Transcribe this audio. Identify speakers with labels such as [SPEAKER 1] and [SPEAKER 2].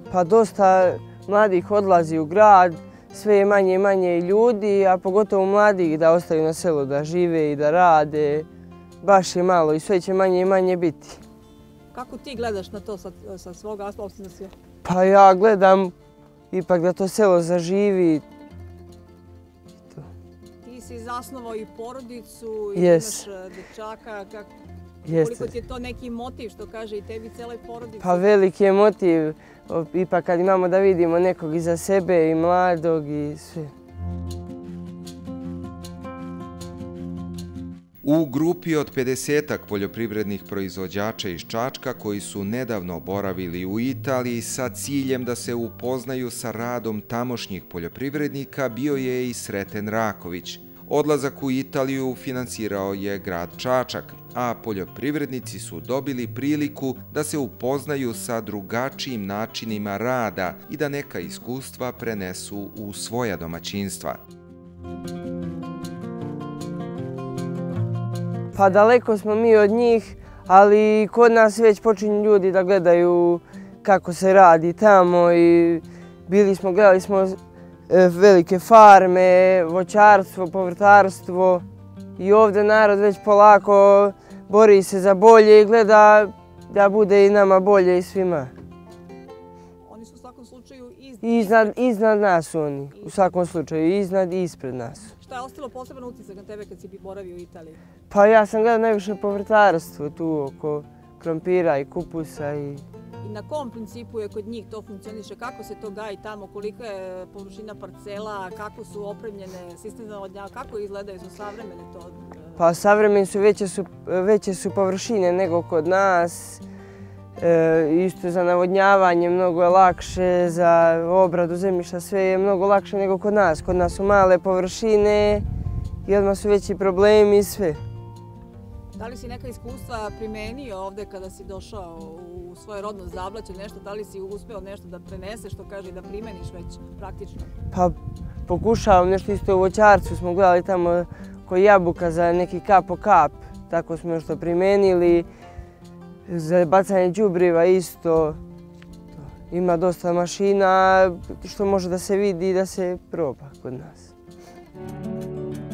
[SPEAKER 1] Pa dosta mladih odlazi u grad, sve je manje i manje ljudi, a pogotovo mladih da ostaju na selu da žive i da rade. Baš je malo i sve će manje i manje biti.
[SPEAKER 2] Kako ti gledaš na to sa, sa svog aspekta?
[SPEAKER 1] Pa ja gledam ipak da to selo zaživi.
[SPEAKER 2] Ti si zasnovao i porodicu i yes. imaš e, dečaka. Jeste. Koliko ti je to neki motiv što kaže i tebi celoj porodici?
[SPEAKER 1] Pa veliki je motiv. Ipak kad imamo da vidimo nekog iza sebe i mladog i sve.
[SPEAKER 3] U grupi od 50-ak poljoprivrednih proizvođača iz Čačka koji su nedavno boravili u Italiji sa ciljem da se upoznaju sa radom tamošnjih poljoprivrednika bio je i Sreten Raković. Odlazak u Italiju finansirao je grad Čačak, a poljoprivrednici su dobili priliku da se upoznaju sa drugačijim načinima rada i da neka iskustva prenesu u svoja domaćinstva.
[SPEAKER 1] Pa daleko smo mi od njih, ali kod nas već počinju ljudi da gledaju kako se radi tamo i bili smo, gledali smo e, velike farme, voćarstvo, povrtarstvo i ovde narod već polako bori se za bolje i gleda da bude i nama bolje i svima.
[SPEAKER 2] Oni su u svakom slučaju
[SPEAKER 1] iznad? Iznad, iznad nas oni, u svakom slučaju, iznad i ispred nas
[SPEAKER 2] Šta je ostalo poseban utisak na tebe kad si boravio u Italiji?
[SPEAKER 1] Pa ja sam gledao najviše povrtarstvo tu oko krompira i kupusa i...
[SPEAKER 2] I na kom principu je kod njih to funkcioniše? Kako se to gaji tamo? Kolika je površina parcela? Kako su opremljene sistem za odnjava? Kako izgledaju? Su savremene to?
[SPEAKER 1] Pa savremene su veće, su, veće su površine nego kod nas. E, isto za navodnjavanje mnogo je lakše, za obradu zemljišta sve je mnogo lakše nego kod nas. Kod nas su male površine i odmah su veći problemi i sve.
[SPEAKER 2] Da li si neka iskustva primenio ovde kada si došao u svoje rodno zablaće, nešto, da li si uspeo nešto da preneseš, što kaže, da primeniš već praktično?
[SPEAKER 1] Pa pokušavam nešto isto u voćarcu, smo gledali tamo koji jabuka za neki kap po kap, tako smo nešto primenili. Za bacanje džubriva isto. Ima dosta mašina što može da se vidi i da se proba kod nas.